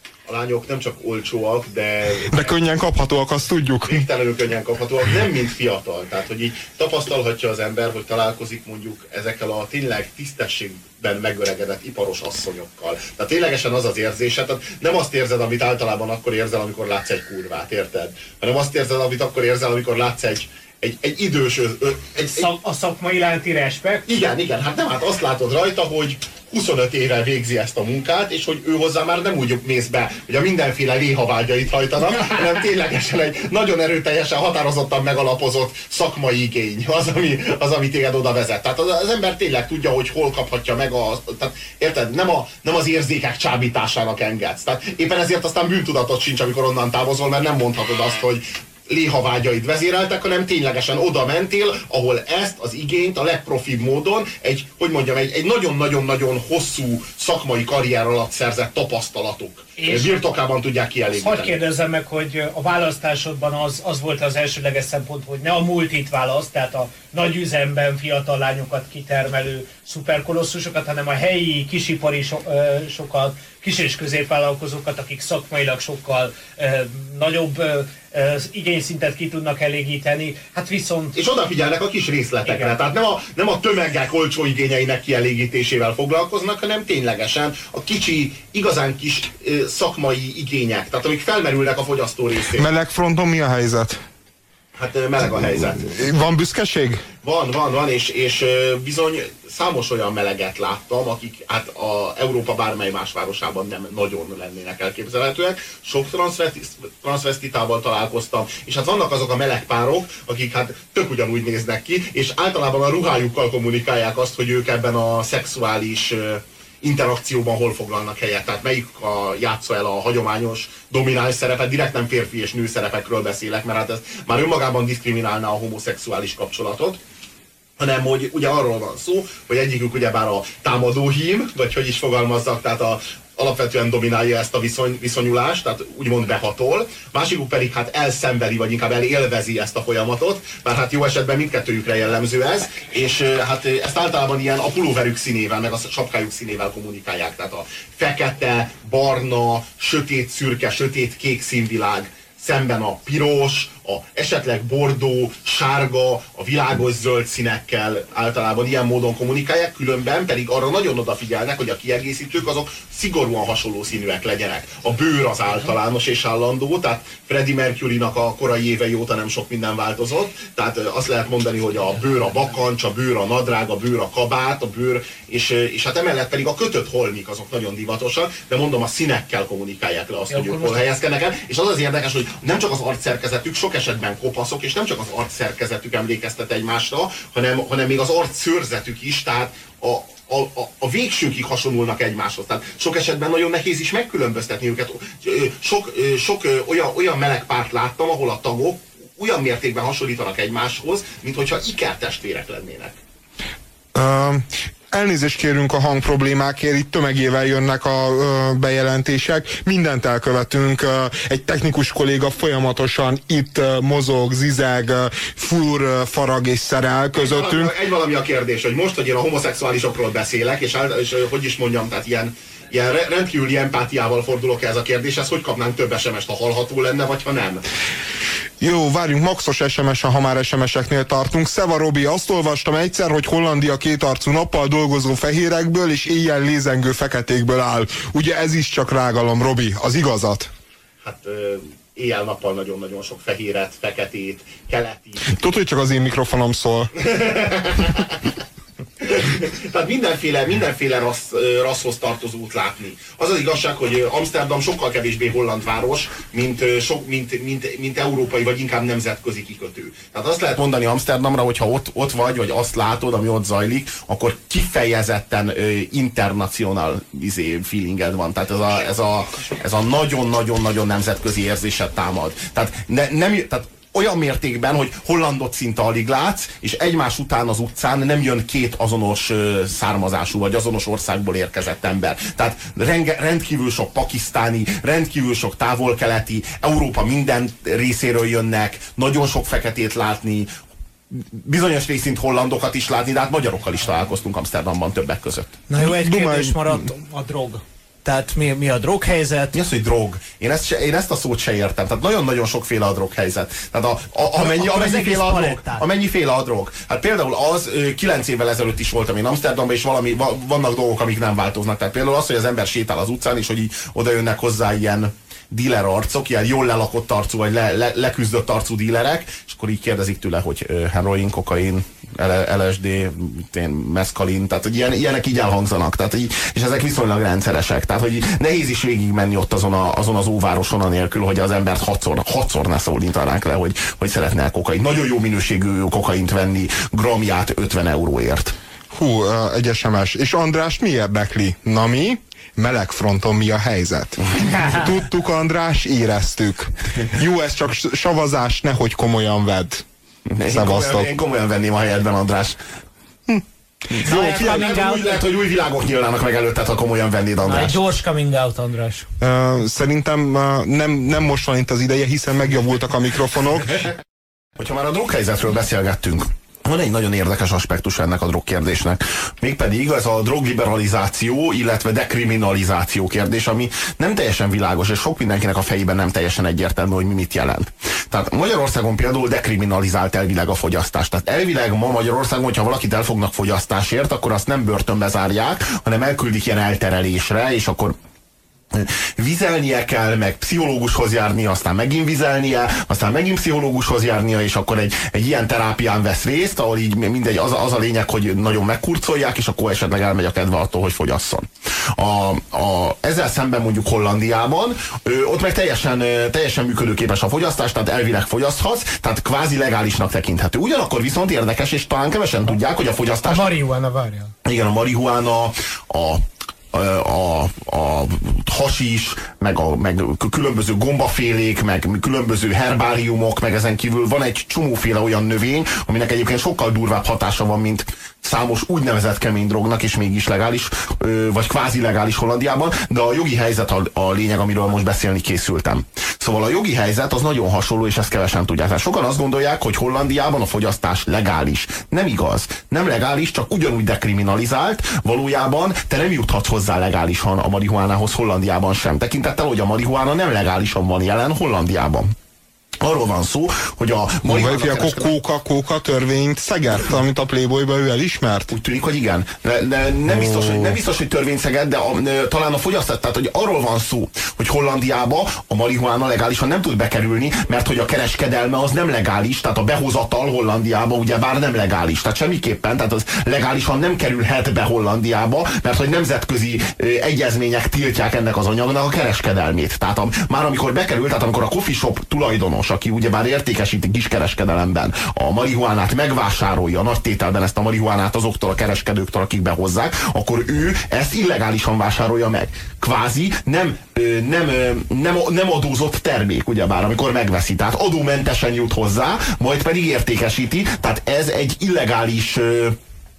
A lányok nem csak olcsóak, de... De könnyen kaphatóak, azt tudjuk. Végtelenül könnyen kaphatóak, nem mint fiatal. Tehát, hogy így tapasztalhatja az ember, hogy találkozik mondjuk ezekkel a tényleg tisztességben megöregedett iparos asszonyokkal. Tehát ténylegesen az az érzése, tehát nem azt érzed, amit általában akkor érzel, amikor látsz egy kurvát, érted? Hanem azt érzed, amit akkor érzel, amikor látsz egy, egy, egy idős... Egy, egy, a szakmai iránti respekt? Igen, igen, hát nem, hát azt látod rajta, hogy 25 éve végzi ezt a munkát, és hogy ő hozzá már nem úgy mész be, hogy a mindenféle léhavágyait hajtanak, hanem ténylegesen egy nagyon erőteljesen, határozottan megalapozott szakmai igény az, ami, az, ami téged oda vezet. Tehát az, az ember tényleg tudja, hogy hol kaphatja meg a... Tehát, érted? Nem, a, nem az érzékek csábításának engedsz. Tehát éppen ezért aztán bűntudatot sincs, amikor onnan távozol, mert nem mondhatod azt, hogy léhavágyaid vezéreltek, hanem ténylegesen oda mentél, ahol ezt az igényt a legprofibb módon egy, hogy mondjam, egy, nagyon-nagyon-nagyon hosszú szakmai karrier alatt szerzett tapasztalatok és birtokában tudják kielégíteni. Hadd kérdezzem meg, hogy a választásodban az, az volt az elsődleges szempont, hogy ne a multit választ, tehát a nagy üzemben fiatal lányokat kitermelő szuperkolosszusokat, hanem a helyi kisipari so, ö, sokat, kis- és középvállalkozókat, akik szakmailag sokkal ö, nagyobb ö, igényszintet ki tudnak elégíteni, hát viszont... És odafigyelnek a kis részletekre, Igen. tehát nem a, nem a tömegek olcsó igényeinek kielégítésével foglalkoznak, hanem ténylegesen a kicsi, igazán kis szakmai igények, tehát amik felmerülnek a fogyasztó részén. Melegfronton mi a helyzet? Hát meleg a helyzet. Van büszkeség? Van, van, van, és, és bizony számos olyan meleget láttam, akik hát a Európa bármely más városában nem nagyon lennének elképzelhetőek. Sok transvestitával találkoztam, és hát vannak azok a melegpárok, akik hát tök ugyanúgy néznek ki, és általában a ruhájukkal kommunikálják azt, hogy ők ebben a szexuális interakcióban hol foglalnak helyet, tehát melyik a, játsza el a hagyományos domináns szerepet, direkt nem férfi és nő szerepekről beszélek, mert hát ez már önmagában diszkriminálná a homoszexuális kapcsolatot hanem hogy ugye arról van szó, hogy egyikük ugyebár a támadó hím, vagy hogy is fogalmazzak, tehát a, alapvetően dominálja ezt a viszony, viszonyulást, tehát úgymond behatol, másikuk pedig hát elszenvedi, vagy inkább elélvezi ezt a folyamatot, mert hát jó esetben mindkettőjükre jellemző ez, és hát ezt általában ilyen a pulóverük színével, meg a sapkájuk színével kommunikálják, tehát a fekete, barna, sötét szürke, sötét kék színvilág szemben a piros, a esetleg bordó, sárga, a világos zöld színekkel általában ilyen módon kommunikálják, különben pedig arra nagyon odafigyelnek, hogy a kiegészítők azok szigorúan hasonló színűek legyenek. A bőr az általános és állandó, tehát Freddie Mercury-nak a korai évei óta nem sok minden változott, tehát azt lehet mondani, hogy a bőr a bakancs, a bőr a nadrág, a bőr a kabát, a bőr, és, és hát emellett pedig a kötött holmik azok nagyon divatosak, de mondom a színekkel kommunikálják le azt, ja, hogy ők hol helyezkednek el, és az az érdekes, hogy nem csak az arcszerkezetük, sok esetben kopaszok, és nem csak az arcszerkezetük emlékeztet egymásra, hanem, hanem még az arcszőrzetük is, tehát a, a, a, a végsőkig hasonlulnak egymáshoz. Tehát sok esetben nagyon nehéz is megkülönböztetni őket. Sok, sok olyan, olyan meleg párt láttam, ahol a tagok olyan mértékben hasonlítanak egymáshoz, mint hogyha ikertestvérek lennének. Uh, elnézést kérünk a hangproblémákért, itt tömegével jönnek a ö, bejelentések, mindent elkövetünk, ö, egy technikus kolléga folyamatosan itt ö, mozog, zizeg, ö, fur, ö, farag és szerel közöttünk. Egy valami, egy valami a kérdés, hogy most, hogy én a homoszexuálisokról beszélek, és, és hogy is mondjam, tehát ilyen ilyen rendkívüli empátiával fordulok ez a kérdéshez, hogy kapnánk több SMS-t, ha hallható lenne, vagy ha nem? Jó, várjunk, maxos sms ha már SMS-eknél tartunk. Szeva Robi, azt olvastam egyszer, hogy Hollandia kétarcú nappal dolgozó fehérekből és éjjel lézengő feketékből áll. Ugye ez is csak rágalom, Robi, az igazat? Hát éjjel-nappal nagyon-nagyon sok fehéret, feketét, keleti. Tudod, hogy csak az én mikrofonom szól. Tehát mindenféle, mindenféle rassz, rasszhoz tartozót látni. Az az igazság, hogy Amsterdam sokkal kevésbé holland város, mint, sok, mint, mint, mint európai, vagy inkább nemzetközi kikötő. Tehát azt lehet mondani Amsterdamra, hogy ha ott, ott vagy, vagy azt látod, ami ott zajlik, akkor kifejezetten internacional izé, feelinged van. Tehát ez a, ez a, ez a nagyon-nagyon-nagyon nemzetközi érzéset támad. Tehát, ne, nem, tehát olyan mértékben, hogy hollandot szinte alig látsz, és egymás után az utcán nem jön két azonos származású, vagy azonos országból érkezett ember. Tehát renge, rendkívül sok pakisztáni, rendkívül sok távol-keleti, Európa minden részéről jönnek, nagyon sok feketét látni, bizonyos részint hollandokat is látni, de hát magyarokkal is találkoztunk Amsterdamban többek között. Na jó, egy kérdés maradt a drog. Tehát mi, mi a droghelyzet? Mi az, hogy drog? Én ezt, se, én ezt a szót se értem. Tehát nagyon-nagyon sokféle a droghelyzet. Tehát a, a, amennyi, amennyiféle a drog. Amennyiféle a drog. Hát például az, kilenc évvel ezelőtt is voltam én Amsterdamban, és valami, vannak dolgok, amik nem változnak. Tehát például az, hogy az ember sétál az utcán, és hogy így oda jönnek hozzá ilyen díler arcok, ilyen jól lelakott arcú, vagy le, le, leküzdött arcú dílerek, és akkor így kérdezik tőle, hogy heroin, kokain, LSD, meszkalin, tehát hogy ilyen, ilyenek így elhangzanak, tehát így, és ezek viszonylag rendszeresek, tehát hogy nehéz is végigmenni ott azon, a, azon az óvároson anélkül, hogy az embert hatszor, hatszor ne szólintanák le, hogy, hogy szeretne kokain. Nagyon jó minőségű kokaint venni, gramját 50 euróért. Hú, egy SMS. És András mi érdekli? Na mi? melegfronton mi a helyzet. Tudtuk, András, éreztük. Jó, ez csak savazás, nehogy komolyan vedd. Én komolyan, én komolyan venném a helyedben, András. Hm. Jó, figyelj, lehet, úgy, lehet, hogy új világok nyílnának meg előtted, ha komolyan vennéd, András. egy gyors coming out, András. Uh, szerintem uh, nem, nem most van itt az ideje, hiszen megjavultak a mikrofonok. Hogyha már a droghelyzetről beszélgettünk, van egy nagyon érdekes aspektus ennek a drogkérdésnek. Mégpedig ez a drogliberalizáció, illetve dekriminalizáció kérdés, ami nem teljesen világos, és sok mindenkinek a fejében nem teljesen egyértelmű, hogy mi mit jelent. Tehát Magyarországon például dekriminalizált elvileg a fogyasztást. Tehát elvileg ma Magyarországon, hogyha valakit elfognak fogyasztásért, akkor azt nem börtönbe zárják, hanem elküldik ilyen elterelésre, és akkor vizelnie kell, meg pszichológushoz járni, aztán megint vizelnie, aztán megint pszichológushoz járnia, és akkor egy, egy ilyen terápián vesz részt, ahol így mindegy, az, az a lényeg, hogy nagyon megkurcolják, és akkor esetleg elmegy a kedve attól, hogy fogyasszon. A, a, ezzel szemben mondjuk Hollandiában, ö, ott meg teljesen, ö, teljesen működőképes a fogyasztás, tehát elvileg fogyaszthatsz, tehát kvázi legálisnak tekinthető. Ugyanakkor viszont érdekes, és talán kevesen tudják, hogy a fogyasztás... A marihuana, várja. Igen, a marihuana, a a, a hasis, meg, a, meg különböző gombafélék, meg különböző herbáriumok, meg ezen kívül van egy csomóféle olyan növény, aminek egyébként sokkal durvább hatása van, mint számos úgynevezett kemény drognak, és mégis legális, vagy kvázi legális Hollandiában, de a jogi helyzet a, a lényeg, amiről most beszélni készültem. Szóval a jogi helyzet az nagyon hasonló, és ezt kevesen tudják. Tehát sokan azt gondolják, hogy Hollandiában a fogyasztás legális. Nem igaz. Nem legális, csak ugyanúgy dekriminalizált. Valójában te nem juthatsz hozzá legálisan a marihuánához Hollandiában sem. Tekintettel, hogy a marihuána nem legálisan van jelen Hollandiában. Arról van szó, hogy a marihuana a kóka, kóka törvényt szegett, amit a Playboyba ő elismert? Úgy tűnik, hogy igen. De, de nem, biztos, hogy, nem biztos, hogy törvény szegett, de a, talán a fogyasztás, tehát hogy arról van szó, hogy Hollandiába a marihuána legálisan nem tud bekerülni, mert hogy a kereskedelme az nem legális, tehát a behozatal Hollandiába ugye bár nem legális. Tehát semmiképpen, tehát az legálisan nem kerülhet be Hollandiába, mert hogy nemzetközi egyezmények tiltják ennek az anyagnak a kereskedelmét. Tehát a, már amikor bekerült, tehát amikor a coffee shop tulajdonos tulajdonos, aki ugyebár értékesíti kiskereskedelemben a marihuánát, megvásárolja nagy tételben ezt a marihuánát azoktól a kereskedőktől, akik behozzák, akkor ő ezt illegálisan vásárolja meg. Kvázi nem, nem, nem, nem adózott termék, ugyebár, amikor megveszi. Tehát adómentesen jut hozzá, majd pedig értékesíti. Tehát ez egy illegális